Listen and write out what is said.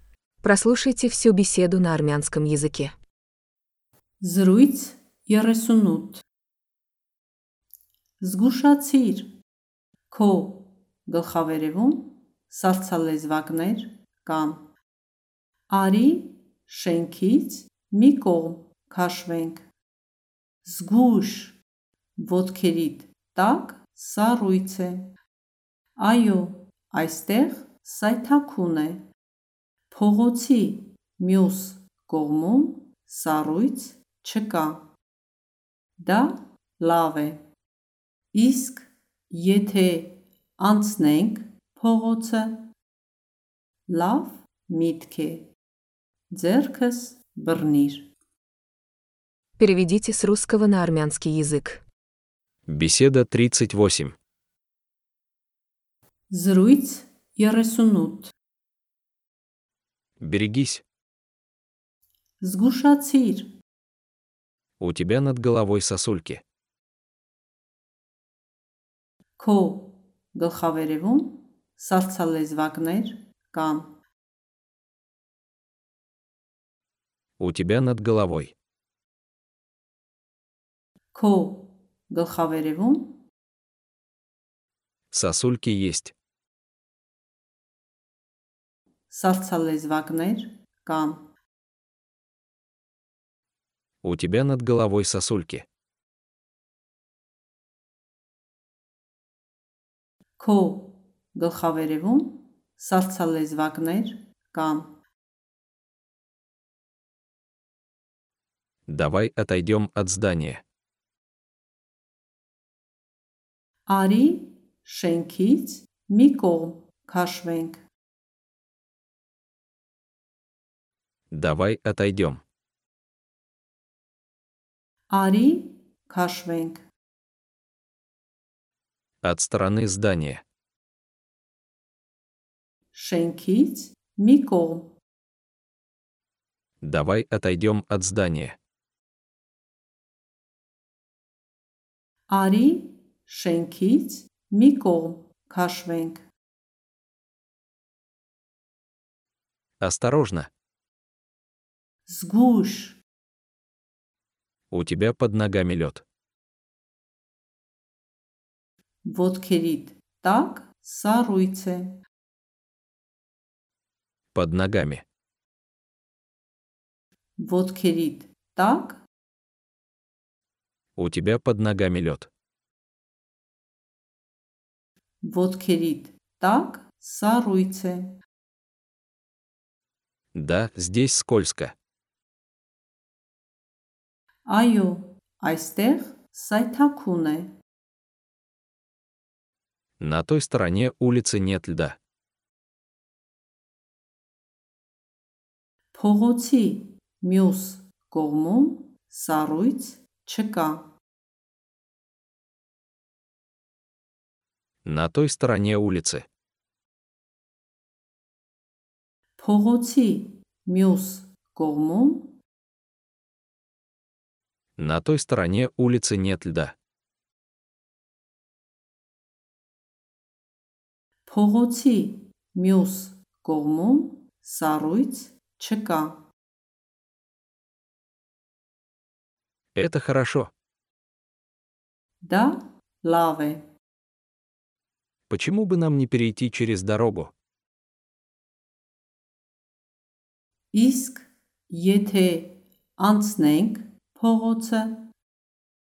Прослушайте всю беседу на армянском языке. Զրույց 38 Զգուշացիր քո գլխավերևում սալցալեզվակներ կան Արի շենքից մի կողմ քաշվենք Զգուշ ոտքերիդ տակ սառույց է Այո, այստեղ սայթաքուն է Փողոցի մյուս կողմում սառույց չկա։ Դա լավ է։ Իսկ եթե անցնենք փողոցը, լավ միտք է։ Ձերքս բռնիր։ Переведите с русского на армянский язык. Беседа 38. Զրույց 38 Берегись. Զգուշացիր, У тебя над головой сосульки. քո գլխավերևում սալցալեզվակներ կան։ У тебя над головой. Քո գլխավերևում Сосульки есть. սալցալեզվակներ կան։ У тебя над головой сосульки. Քո գլխավերևում սալցալեզվակներ կան։ Давай отойдем от здания. Արի շենքից մի կողմ քաշվենք։ Давай отойдем. Արի քաշվենք։ От стороны здания. Շենքից մի կողմ Давай отойдем от здания. արի շենքից մի կողմ քաշվենք։ Осторожно. Զգուշ У тебя под ногами лед. ոտքերիդ տակ սառույց է։ Под ногами. Ոտքերիդ տակ У тебя под ногами лед. ոտքերիդ տակ սառույց է։ Да, здесь скользко. Այո, այստեղ սայթաքուն է։ На той стороне улицы нет льда. Փողոցի մյուս կողմում սառույց չկա։ На той стороне улицы. Փողոցի մյուս կողմում На той стороне улицы нет льда. Փողոցի մյուս կողմում սառույց չկա։ Это хорошо. Դա լավ է։ Почему бы нам не перейти через дорогу? Իսկ եթե անցնենք փողոցը,